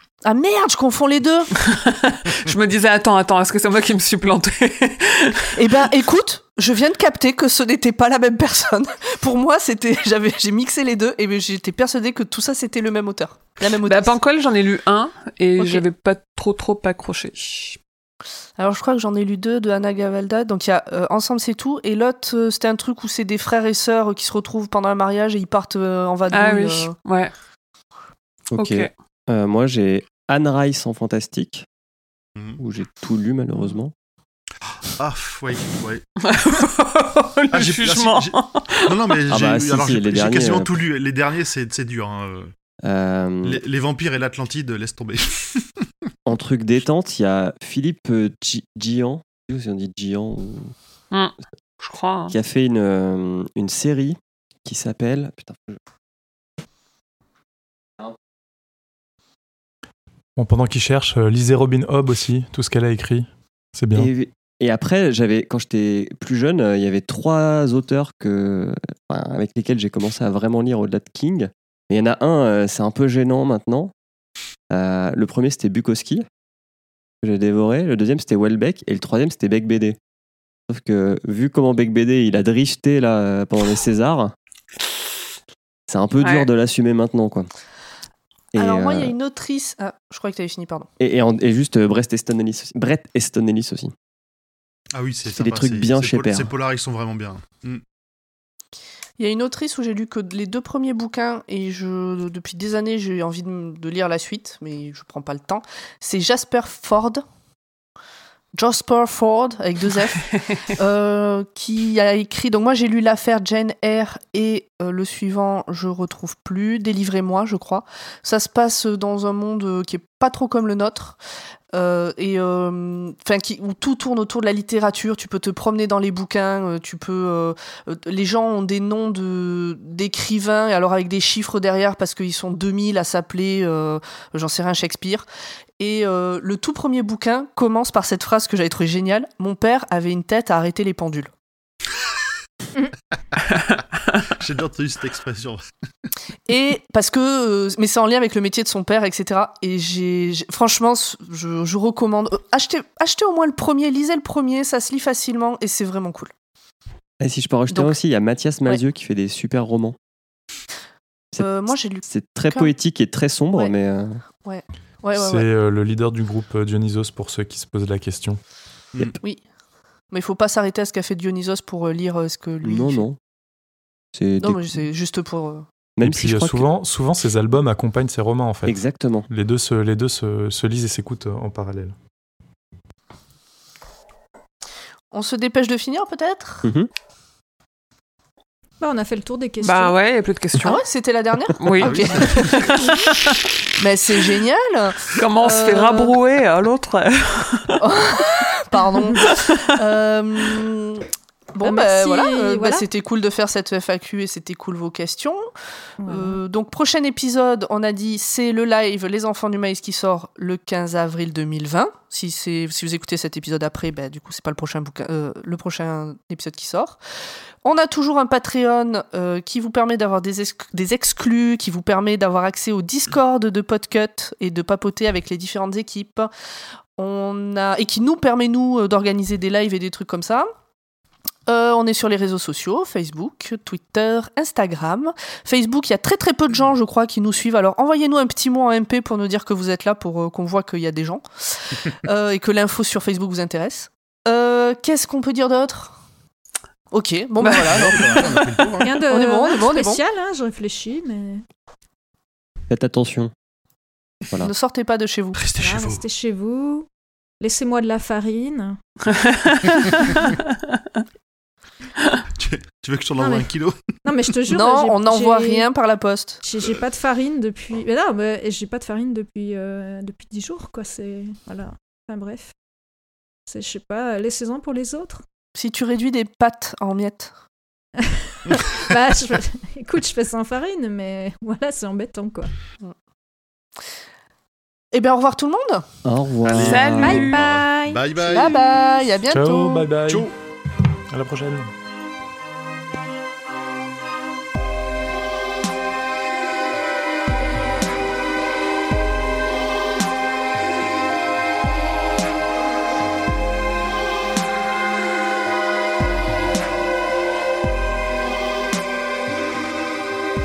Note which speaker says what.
Speaker 1: Ah merde, je confonds les deux.
Speaker 2: Je me disais attends attends est-ce que c'est moi qui me suis plantée
Speaker 1: eh ben, écoute, je viens de capter que ce n'était pas la même personne. Pour moi, c'était, j'avais, j'ai mixé les deux et ben, j'étais persuadée que tout ça c'était le même auteur, la même
Speaker 2: Bah
Speaker 1: autrice.
Speaker 2: Pancol j'en ai lu un et
Speaker 1: Ok.
Speaker 2: j'avais pas trop trop accroché.
Speaker 1: Alors je crois que j'en ai lu deux de Anna Gavalda. Donc il y a euh, Ensemble c'est tout et l'autre euh, c'était un truc où c'est des frères et sœurs euh, qui se retrouvent pendant un mariage et ils partent euh, en vadrouille.
Speaker 2: Ah
Speaker 1: euh.
Speaker 2: oui ouais
Speaker 3: Ok.
Speaker 2: ok.
Speaker 3: Euh, moi, j'ai Anne Rice en Fantastique,
Speaker 4: chose.
Speaker 3: où j'ai tout lu malheureusement.
Speaker 4: Ah, pff, ouais, ouais.
Speaker 2: le
Speaker 4: Ah, j'ai-
Speaker 2: jugement.
Speaker 4: j'ai- Non, non, mais j'ai
Speaker 3: Ah bah, si,
Speaker 4: alors,
Speaker 3: si,
Speaker 4: j'ai-
Speaker 3: les
Speaker 4: j'ai
Speaker 3: derniers,
Speaker 4: quasiment
Speaker 3: euh,
Speaker 4: tout lu. Les derniers, c'est c'est dur. hein, euh.
Speaker 3: Euh,
Speaker 4: Les, les vampires et l'Atlantide, laisse tomber.
Speaker 3: En truc détente, il y a Philippe euh, Gi- Gian, je sais pas si on dit Gian, ou-
Speaker 2: Je crois. hein.
Speaker 3: qui a fait une, euh, une série qui s'appelle. Putain, je-
Speaker 5: Bon, pendant qu'il cherche, euh, lisez Robin Hobb aussi, tout ce qu'elle a écrit. C'est bien.
Speaker 3: Et, et après, j'avais, quand j'étais plus jeune, euh, il y avait trois auteurs que, enfin, avec lesquels j'ai commencé à vraiment lire au-delà de King. Et il y en a un, euh, c'est un peu gênant maintenant. Euh, le premier, c'était Bukowski, que j'ai dévoré. Le deuxième, c'était Welbeck. Et le troisième, c'était Beck BD. Sauf que, vu comment Beck BD, il a drifté là, euh, pendant les Césars, c'est un peu
Speaker 2: Ouais.
Speaker 3: dur de l'assumer maintenant. Quoi. Et,
Speaker 1: Alors moi il y a
Speaker 3: euh,
Speaker 1: une autrice. Ah, je crois que tu avais fini, pardon.
Speaker 3: et, et en- et juste euh, Brett Easton Ellis aussi. Brett Easton Ellis aussi.
Speaker 4: Ah oui, c'est
Speaker 3: C'est des
Speaker 4: sympa,
Speaker 3: trucs
Speaker 4: c'est-
Speaker 3: bien
Speaker 4: c'est
Speaker 3: chez
Speaker 4: pol-
Speaker 3: Père.
Speaker 4: Ces polars, ils sont vraiment bien.
Speaker 1: Il y a une autrice où j'ai lu que les deux premiers bouquins et je, depuis des années j'ai eu envie de, m- de lire la suite, mais je prends pas le temps. C'est Jasper Ford. Jasper Ford avec deux F, euh, qui a écrit. Donc moi j'ai lu l'affaire Jane Eyre et euh, le suivant je retrouve plus. Délivrez-moi, je crois. Ça se passe dans un monde euh, qui est pas trop comme le nôtre. Euh, et euh, enfin qui- où tout tourne autour de la littérature. Tu peux te promener dans les bouquins, euh, tu peux. euh, euh, les gens ont des noms de d'écrivains, et alors avec des chiffres derrière parce qu'ils sont 2000 à s'appeler, euh, j'en sais rien, Shakespeare. Et euh, le tout premier bouquin commence par cette phrase que j'avais trouvée géniale. Mon père avait une tête à arrêter les pendules.
Speaker 4: J'ai déjà entendu cette expression.
Speaker 1: Et parce que, euh, mais c'est en lien avec le métier de son père, etc. Et j'ai, j'ai- franchement, je, je recommande. Euh, achetez, achetez au moins le premier, lisez le premier, ça se lit facilement et c'est vraiment cool.
Speaker 3: Et Ah, si je peux en rajouter
Speaker 1: Donc-
Speaker 3: un aussi, il y a Mathias Malzieu qui fait des super romans. C'est-
Speaker 1: Euh, moi, j'ai lu.
Speaker 3: C'est très
Speaker 1: Comme-
Speaker 3: poétique et très sombre,
Speaker 1: Ouais.
Speaker 3: mais euh,
Speaker 1: Ouais, ouais,
Speaker 5: c'est
Speaker 1: ouais.
Speaker 5: euh, le leader du groupe euh, Dionysos pour ceux qui se posent la question.
Speaker 1: Mais il faut pas s'arrêter à ce qu'a fait Dionysos pour euh, lire euh, ce que lui.
Speaker 3: non,
Speaker 1: fait.
Speaker 3: non. C'est
Speaker 1: Non,
Speaker 3: des-
Speaker 1: mais c'est juste pour. euh,
Speaker 3: même
Speaker 5: et
Speaker 3: si
Speaker 5: puis
Speaker 3: je
Speaker 5: euh,
Speaker 3: crois que-
Speaker 5: souvent, souvent, ces albums accompagnent ces romans en fait.
Speaker 3: exactement.
Speaker 5: Les deux se, les deux se, se lisent et s'écoutent euh, en parallèle.
Speaker 1: On se dépêche de finir peut-être
Speaker 3: Mhm.
Speaker 6: Bah, on a fait le tour des questions.
Speaker 2: Bah ouais, il y a plus de questions.
Speaker 1: Ah ouais, c'était la dernière
Speaker 2: Oui.
Speaker 4: Ah
Speaker 1: Ok. Mais c'est génial
Speaker 2: Comment on se fait
Speaker 1: Euh.
Speaker 2: rabrouer à l'autre
Speaker 1: Pardon. Euh, Bon, bah,
Speaker 6: Bah, merci,
Speaker 1: voilà, euh, bah,
Speaker 6: voilà.
Speaker 1: c'était cool de faire cette FAQ et c'était cool vos questions.
Speaker 6: Voilà.
Speaker 1: Euh, donc, prochain épisode, on a dit, c'est le live Les Enfants du Maïs qui sort le 15 avril 2020. Si, c'est- si vous écoutez cet épisode après, bah, du coup, c'est pas le prochain, bouquin, euh, le prochain épisode qui sort. On a toujours un Patreon euh, qui vous permet d'avoir des, ex- des exclus, qui vous permet d'avoir accès au Discord de Podcut et de papoter avec les différentes équipes. On a... Et qui nous permet, nous, euh, d'organiser des lives et des trucs comme ça. Euh, on est sur les réseaux sociaux, Facebook, Twitter, Instagram. Facebook, il y a très très peu de gens, je crois, qui nous suivent. Alors envoyez-nous un petit mot en MP pour nous dire que vous êtes là, pour euh, qu'on voit qu'il y a des gens euh, et que l'info sur Facebook vous intéresse. Euh, Qu'est-ce qu'on peut dire d'autre Ok, bon
Speaker 6: Bah,
Speaker 1: ben voilà. alors.
Speaker 4: on a fait le tour, hein.
Speaker 6: Rien de
Speaker 1: On est bon, on est bon, on est bon.
Speaker 6: spécial, hein, je réfléchis, mais
Speaker 3: Faites attention. Voilà.
Speaker 1: Ne sortez pas de chez vous.
Speaker 4: Restez
Speaker 6: voilà,
Speaker 4: chez vous.
Speaker 6: restez chez vous. Laissez-moi de la farine.
Speaker 4: Tu, tu veux que je t'en
Speaker 6: Non,
Speaker 4: envoie
Speaker 6: mais-
Speaker 4: un kilo
Speaker 6: Non, mais je te jure.
Speaker 1: non,
Speaker 6: j'ai-
Speaker 1: on n'envoie
Speaker 6: j'ai-
Speaker 1: rien par la poste.
Speaker 6: J'ai j'ai pas de farine depuis. Mais non, mais j'ai pas de farine depuis euh, depuis dix jours, quoi. C'est voilà. Enfin bref, c'est je sais pas. Laissez-en pour les autres.
Speaker 1: Si tu réduis des pâtes en miettes.
Speaker 6: Bah, je- écoute, je fais sans farine, mais voilà, c'est embêtant, quoi.
Speaker 1: Eh bien, au revoir tout le monde.
Speaker 3: Au revoir.
Speaker 4: Allez.
Speaker 2: Salut.
Speaker 6: Bye bye.
Speaker 4: Bye bye.
Speaker 1: Bye bye, à bientôt.
Speaker 5: Ciao, bye bye.
Speaker 4: Ciao.
Speaker 5: À la prochaine.